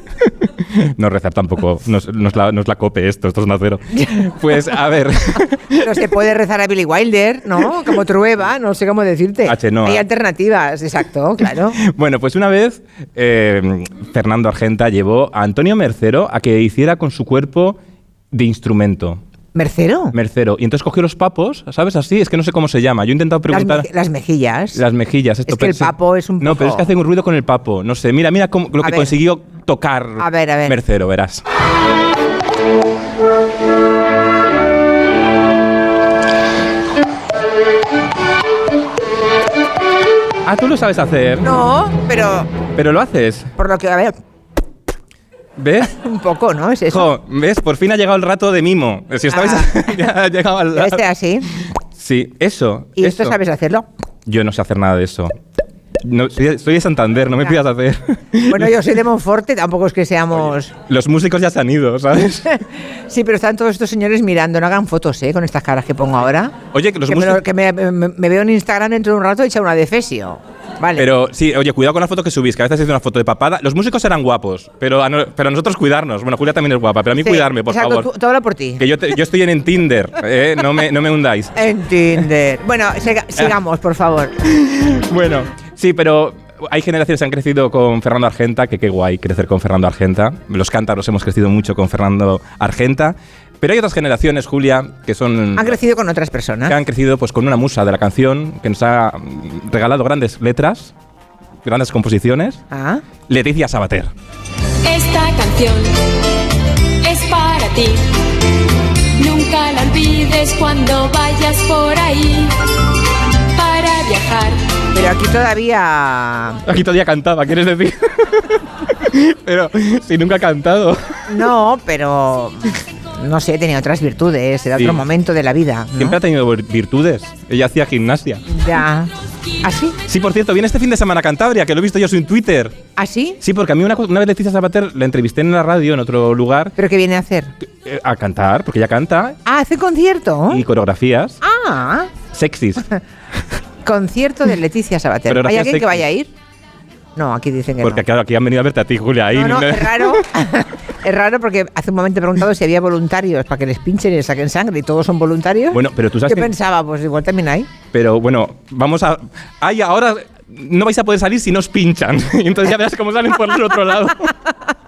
No, rezar tampoco. Nos, nos la, nos la cope esto, esto es una cero. Pues a ver. Pero se puede rezar a Billy Wilder, ¿no? Como Trueba, no sé cómo decirte. A Chenoa. Hay alternativas, exacto, claro. Bueno, pues una vez eh, Fernando Argenta llevó a Antonio Mercero a que hiciera con su cuerpo de instrumento. ¿Mercero? Mercero. Y entonces cogió los papos, ¿sabes? Así, es que no sé cómo se llama. Yo he intentado Las, preguntar. meje- las mejillas. Las mejillas, esto Es que el pensé- papo es un No, pero es poco- que hacen un ruido con el papo. No sé, mira, mira cómo- lo A que ver. consiguió tocar A ver, a ver. Mercero, verás. Ah, tú lo sabes hacer, No, pero pero lo haces. por lo que, a ver, ¿Ves? un poco, ¿no? Es eso. Jo, ¿ves? Por fin ha llegado el rato de mimo. Si estabais. Ah. ya ha llegado al Debe ser Este así. Sí, eso. ¿Y eso. esto sabes hacerlo? Yo no sé hacer nada de eso. No, soy, soy de Santander, no me pidas hacer. Bueno, yo soy de Monforte, tampoco es que seamos... Los músicos ya se han ido, ¿sabes? Sí, pero están todos estos señores mirando, no hagan fotos, ¿eh? Con estas caras que pongo ahora. Oye, que los que me, músicos. lo- que me- me- me veo en Instagram dentro de un rato hecha una defesio. Vale. Pero sí, oye, cuidado con las fotos que subís, que a veces es una foto de papada. Los músicos eran guapos, pero a, no- pero a nosotros cuidarnos. Bueno, Julia también es guapa, pero a mí Sí, cuidarme, por exacto, favor. tú- tú habla por ti. Que yo, te- yo estoy en, en Tinder, ¿eh? no, me, no me hundáis. En Tinder. Bueno, siga- Ah. sigamos, por favor. Mm. Bueno, sí, pero hay generaciones que han crecido con Fernando Argenta, que qué guay crecer con Fernando Argenta. Los cántaros hemos crecido mucho con Fernando Argenta. Pero hay otras generaciones, Julia, que son... Han crecido con otras que personas. han crecido pues, con una musa de la canción, que nos ha mm, regalado grandes letras, grandes composiciones. Ah. Leticia Sabater. Esta canción es para ti. Nunca la olvides cuando vayas por ahí para viajar. Pero aquí todavía. Aquí todavía cantaba, ¿quieres decir? pero si nunca ha cantado. No, pero. No sé, tenía otras virtudes. Era Sí. otro momento de la vida. ¿no? Siempre ha tenido vir- virtudes. Ella hacía gimnasia. Ya. ¿Así? Sí, por cierto, viene este fin de semana a Cantabria, que lo he visto yo en Twitter. ¿Así? Sí, porque a mí una, co- una vez Leticia Sabater la entrevisté en la radio, en otro lugar, ¿Pero qué viene a hacer? eh, a cantar, porque ella canta, Ah, hace concierto. y coreografías Ah, sexys. concierto de Leticia Sabater. Mm. Pero ¿Hay alguien gracias, que Tex. vaya a ir? No, aquí dicen que Porque no. claro, aquí han venido a verte a ti, Julia. Ahí No, no, es raro. es raro porque hace un momento he preguntado si había voluntarios para que les pinchen y les saquen sangre y todos son voluntarios. Bueno, pero tú sabes Yo que- pensaba, pues igual también hay. Pero bueno, vamos a. Ay, ahora no vais a poder salir si nos pinchan. Y Entonces ya verás cómo salen por el otro lado.